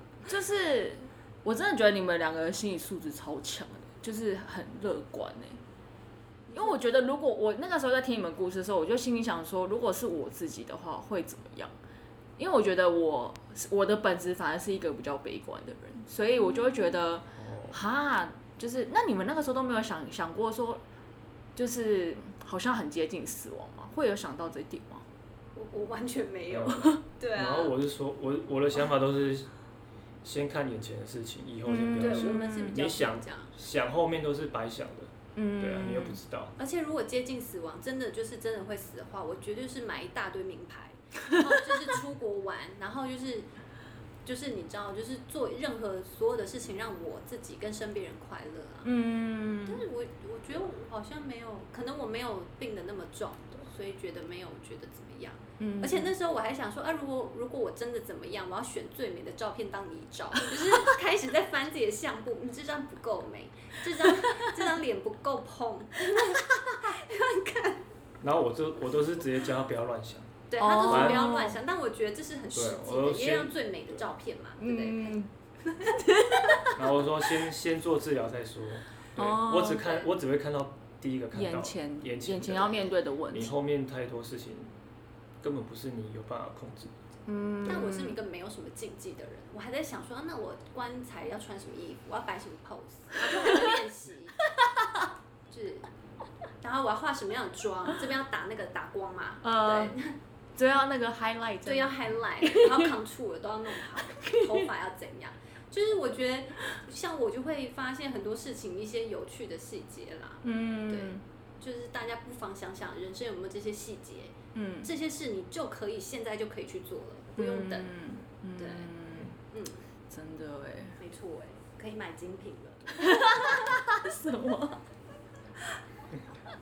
就是我真的觉得你们两个心理素质超强的，就是很乐观哎。因为我觉得，如果我那个时候在听你们故事的时候，我就心里想说，如果是我自己的话，会怎么样？因为我觉得我我的本质反而是一个比较悲观的人，所以我就会觉得，哈。就是，那你们那个时候都没有想想过说，就是好像很接近死亡吗？会有想到这一点吗？我我完全没有。对啊。然后我是说，我我的想法都是先看眼前的事情，以后先不要想。你想想后面都是白想的。嗯。对啊，你又不知道。而且如果接近死亡，真的就是真的会死的话，我绝对是买一大堆名牌。然后就是出国玩，然后就是就是你知道，就是做任何所有的事情，让我自己跟身边人快乐啊。嗯。但是我我觉得我好像没有，可能我没有病的那么重，所以觉得没有觉得怎么样。嗯。而且那时候我还想说，啊，如果如果我真的怎么样，我要选最美的照片当遗照，就是 开始在翻自己的相簿，你这张不够美，这张 这张脸不够碰，看。然后我就我都是直接叫他不要乱想。对他都是不要乱想，但我觉得这是很实际的，也让最美的照片嘛，对不对？然后我说先先做治疗再说，对我只看我只会看到第一个看到眼前眼前要面对的问题，你后面太多事情根本不是你有办法控制。嗯，但我是一个没有什么禁忌的人，我还在想说，那我棺材要穿什么衣服，我要摆什么 pose，然后就还在练习，是，然后我要化什么样的妆，这边要打那个打光嘛，对。都要那个 highlight，对，要 highlight，然后 contour 都要弄好，头发要怎样？就是我觉得，像我就会发现很多事情一些有趣的细节啦。嗯，对，就是大家不妨想想，人生有没有这些细节？嗯，这些事你就可以现在就可以去做了，不用等。嗯，对，嗯，真的哎，没错哎，可以买精品了。什么？